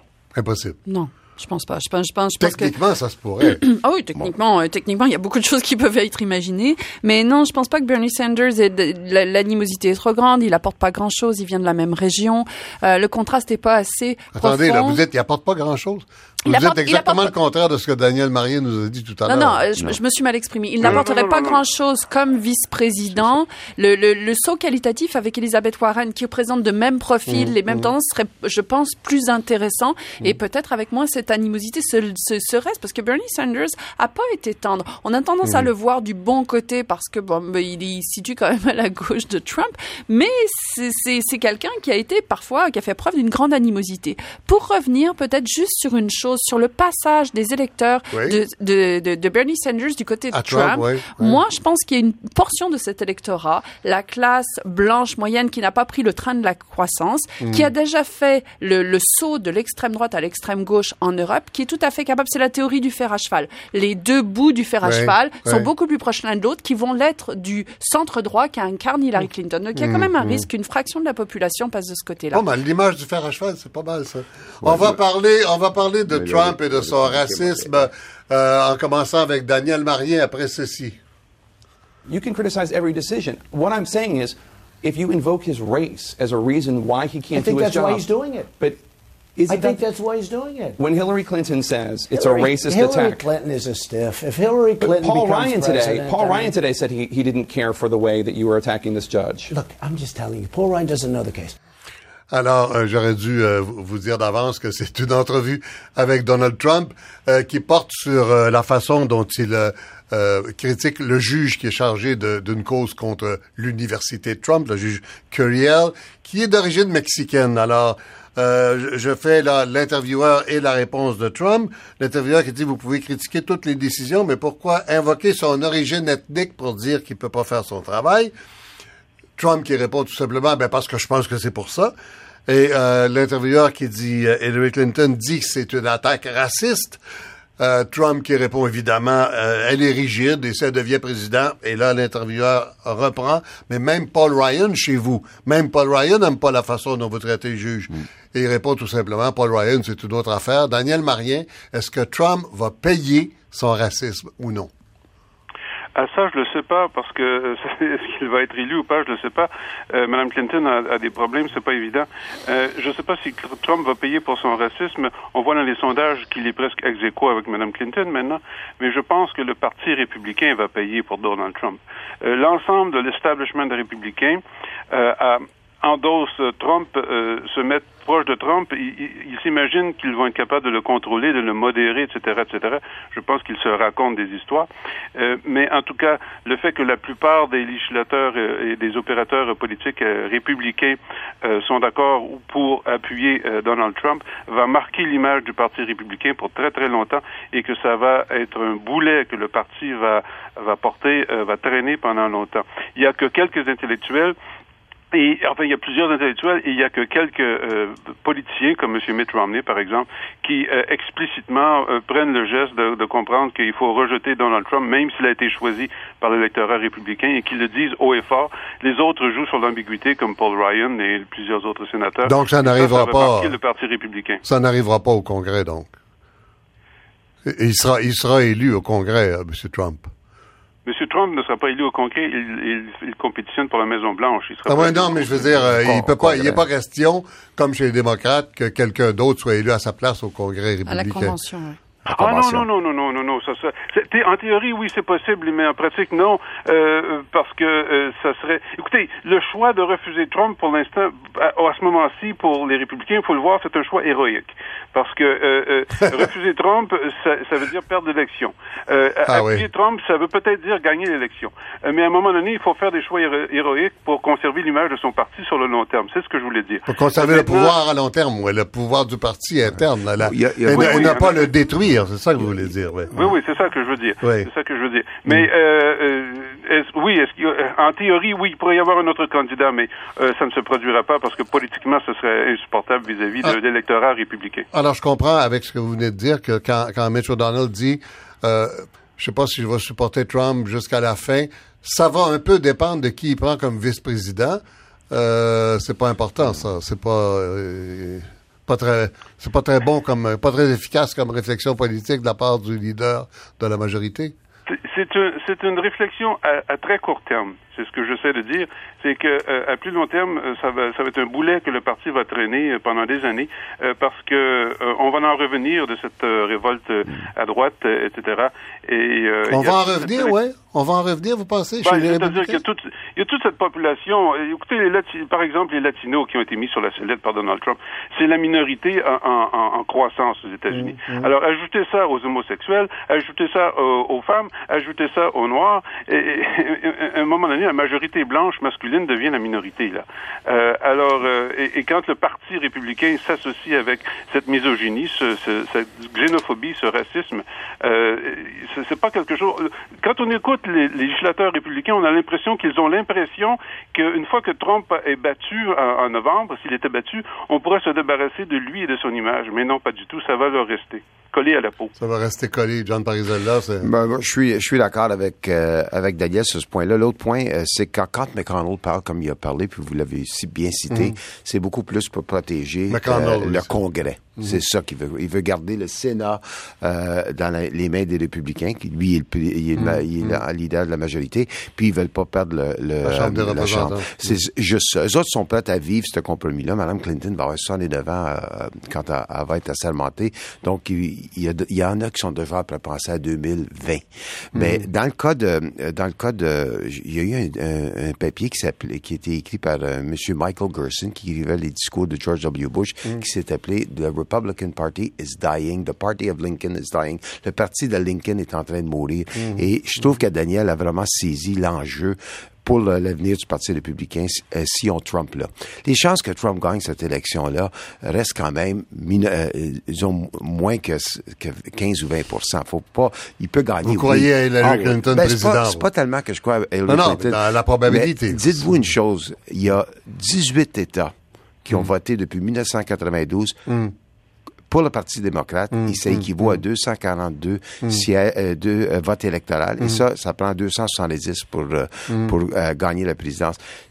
Impossible. Non. Je pense pas. Je pense, je pense, techniquement, ça se pourrait. ah oui, techniquement, euh, techniquement, il y a beaucoup de choses qui peuvent être imaginées. Mais non, je pense pas que Bernie Sanders ait l'animosité est trop grande. Il apporte pas grand chose. Il vient de la même région. Euh, le contraste est pas assez Attendez, là, vous êtes, il apporte pas grand chose. Vous êtes exactement le contraire de ce que Daniel Marier nous a dit tout à l'heure. Non, non, je, me suis mal exprimé. Il n'apporterait pas grand-chose comme vice-président. Le, le, le, saut qualitatif avec Elizabeth Warren, qui représente de mêmes profils, mmh, les mêmes mmh. tendances, serait, je pense, plus intéressant. Mmh. Et peut-être avec moins cette animosité se, se, reste, parce que Bernie Sanders a pas été tendre. On a tendance à le voir du bon côté parce que bon, ben, il est situe quand même à la gauche de Trump, mais c'est quelqu'un qui a été parfois, qui a fait preuve d'une grande animosité. Pour revenir peut-être juste sur une chose sur le passage des électeurs de, de, de, Bernie Sanders du côté de Trump. Moi, je pense qu'il y a une portion de cet électorat, la classe blanche moyenne qui n'a pas pris le train de la croissance, mm. qui a déjà fait le, le saut de l'extrême droite à l'extrême gauche en Europe, qui est tout à fait capable. C'est la théorie du fer à cheval. Les deux bouts du fer à cheval sont beaucoup plus proches l'un de l'autre, qui vont l'être du centre droit qu'incarne Hillary mm. Clinton. Donc, il y a quand mm. même un risque qu'une fraction de la population passe de ce côté-là. Bon, ben, l'image du fer à cheval, c'est pas mal, ça. on va parler, on va parler de Trump et de son racisme, euh, en commençant avec Daniel Marien après ceci. You can criticize every decision. What I'm saying is, if you invoke his race as a reason why he can't do his job, I think that's why he's doing it. But I think that, that's why he's doing it. When Hillary Clinton says it's Hillary, a racist Hillary attack. Hillary Clinton is a stiff. If Hillary Clinton but Paul Ryan today, Paul Ryan today said he, he didn't care for the way that you were attacking this judge. Look, I'm just telling you, Paul Ryan doesn't know the case. Alors, euh, j'aurais dû euh, vous dire d'avance que c'est une entrevue avec Donald Trump euh, qui porte sur la façon dont il critique le juge qui est chargé d'une cause contre l'université Trump, le juge Curiel, qui est d'origine mexicaine. Alors, je fais l'intervieweur et la réponse de Trump. L'intervieweur qui dit vous pouvez critiquer toutes les décisions, mais pourquoi invoquer son origine ethnique pour dire qu'il peut pas faire son travail? Trump qui répond tout simplement, ben parce que je pense que c'est pour ça. Et euh, l'intervieweur qui dit, euh, Hillary Clinton dit que c'est une attaque raciste. Euh, Trump qui répond évidemment, elle est rigide et ça devient président. Et là, l'intervieweur reprend. Mais même Paul Ryan chez vous, même Paul Ryan n'aime pas la façon dont vous traitez le juge. Mm. Et il répond tout simplement, Paul Ryan, c'est une autre affaire. Daniel Marien, est-ce que Trump va payer son racisme ou non? À ça, je le sais pas parce que euh, est-ce qu'il va être élu ou pas, je le sais pas. Euh, Madame Clinton a, des problèmes, c'est pas évident. Euh, je sais pas si Trump va payer pour son racisme. On voit dans les sondages qu'il est presque ex avec Madame Clinton maintenant, mais je pense que le Parti républicain va payer pour Donald Trump. Euh, L'ensemble de l'establishment républicain euh, a endosse Trump, euh, se mettre proche de Trump, ils il, s'imaginent qu'ils vont être capables de le contrôler, de le modérer, etc., etc. Je pense qu'ils se racontent des histoires. Euh, mais en tout cas, le fait que la plupart des législateurs et des opérateurs politiques euh, républicains euh, sont d'accord pour appuyer euh, Donald Trump va marquer l'image du Parti républicain pour très très longtemps et que ça va être un boulet que le parti va va porter, euh, va traîner pendant longtemps. Il y a que quelques intellectuels et enfin, il y a plusieurs intellectuels et il y a que quelques euh, politiciens, comme M. Mitt Romney, par exemple, qui euh, explicitement euh, prennent le geste de, de comprendre qu'il faut rejeter Donald Trump, même s'il a été choisi par l'électorat républicain, et qu'ils le disent haut et fort. Les autres jouent sur l'ambiguïté, comme Paul Ryan et plusieurs autres sénateurs. Donc, ça n'arrivera pas. le Parti républicain. Ça n'arrivera pas au Congrès, donc. Il sera, il sera élu au Congrès, M. Trump. M. Trump ne sera pas élu au Congrès, il, il, il compétitionne pour la Maison Blanche. Il sera ah ouais, non, mais je veux dire, euh, il peut pas, il n'est pas question, comme chez les démocrates, que quelqu'un d'autre soit élu à sa place au Congrès républicain. À la convention. Oui. Ah non, non, non, non, non, non, non, ça, ça en théorie, oui, c'est possible, mais en pratique, non, euh, parce que euh, ça serait... Écoutez, le choix de refuser Trump, pour l'instant, à, à, ce moment-ci, pour les républicains, il faut le voir, c'est un choix héroïque. Parce que euh, refuser Trump, ça, ça, veut dire perdre l'élection. ah, appuyer oui. Trump, ça veut peut-être dire gagner l'élection. mais à un moment donné, il faut faire des choix héro héroïques pour conserver l'image de son parti sur le long terme. C'est ce que je voulais dire. Pour conserver le pouvoir à long terme, ouais, le pouvoir du parti interne. Là, là. Il y a, il y a, et, oui, et oui, ne pas le détruire c'est ça que vous voulez dire. Oui, oui, oui c'est ça que je veux dire. Oui. C'est ça que je veux dire. Mais mm. euh, est oui, est en théorie, oui, il pourrait y avoir un autre candidat, mais euh, ça ne se produira pas parce que politiquement, ce serait insupportable vis-à-vis -vis ah. de l'électorat républicain. Alors, je comprends avec ce que vous venez de dire que quand, quand Mitch O'Donnell dit, euh, je sais pas si je vais supporter Trump jusqu'à la fin, ça va un peu dépendre de qui il prend comme vice-président. Euh, c'est pas important, ça. C'est pas. Euh, pas très, c'est pas très bon comme, pas très efficace comme réflexion politique de la part du leader de la majorité. C'est un, c'est une réflexion à, très court terme. C'est ce que j'essaie de dire. C'est que euh, à plus long terme, ça va, ça va être un boulet que le parti va traîner pendant des années, euh, parce que euh, on va en revenir de cette révolte à droite, etc. Et on va en revenir, cette... ouais. On va en revenir, vous pensez ben, C'est-à-dire qu'il y a toute, il y a toute cette population. Écoutez, les Lati par exemple, les latinos qui ont été mis sur la sellette par Donald Trump, c'est la minorité en, en, en, croissance aux États-Unis. Mmh, mmh. Alors, ajoutez ça aux homosexuels, ajoutez ça aux, aux femmes, ajoutez ça aux noirs, et, et, et, à un moment donné, la majorité blanche masculine devient la minorité là. Euh, alors, euh, et, quand le parti républicain s'associe avec cette misogynie, ce, ce, cette xénophobie, ce racisme, euh, c'est pas quelque chose. Quand on écoute les, législateurs républicains, on a l'impression qu'ils ont l'impression qu'une fois que Trump est battu en novembre, s'il était battu, on pourrait se débarrasser de lui et de son image. Mais non, pas du tout. Ça va leur rester collé à la peau. Ça va rester collé, John Parizella. Ben, je suis, je suis d'accord avec euh, avec Daniel sur ce point-là. L'autre point, euh, c'est que quand McConnell parle comme il a parlé, puis vous l'avez si bien cité, mm. c'est beaucoup plus pour protéger euh, le Congrès. Mm. C'est ça qu'il veut. Il veut garder le Sénat euh, dans la, les mains des républicains, qui lui, il, il est, mm. il est le leader de la majorité, puis ils veulent pas perdre le, le la Chambre des représentants. C'est juste ça. Eux autres sont prêts à vivre ce compromis-là. Madame Clinton va avoir 69 ans euh, quand elle, elle, va être assermentée. Donc, il, il, y a, il y en a qui sont déjà prêts à penser à 2020. Mais dans le cas de, dans le cas de, il y a eu un, un, un papier qui qui a été écrit par euh, Monsieur Michael Gerson, qui écrivait les discours de George W. Bush, qui s'est appelé The Republican Party is dying. The Party of Lincoln is dying. Le parti de Lincoln est en train de mourir. Mm -hmm. Et je trouve que Daniel a vraiment saisi l'enjeu pour l'avenir du Parti républicain euh, si on Trump là. Les chances que Trump gagne cette élection-là restent quand même, euh, ils ont moins que, que 15 ou 20 Faut pas, il peut gagner. Vous croyez à Hillary ah, Clinton ben, président? C'est pas, pas, tellement que je crois à Hillary non, Clinton. Non, la probabilité. Dites-vous une chose, il y a 18 États qui ont mm. voté depuis 1992 mm pour le Parti démocrate, mmh, ça équivaut mmh, à 242 mmh. sièges, euh, de euh, votes électoraux. Et ça, ça prend 270 pour, euh, pour euh, gagner la présidence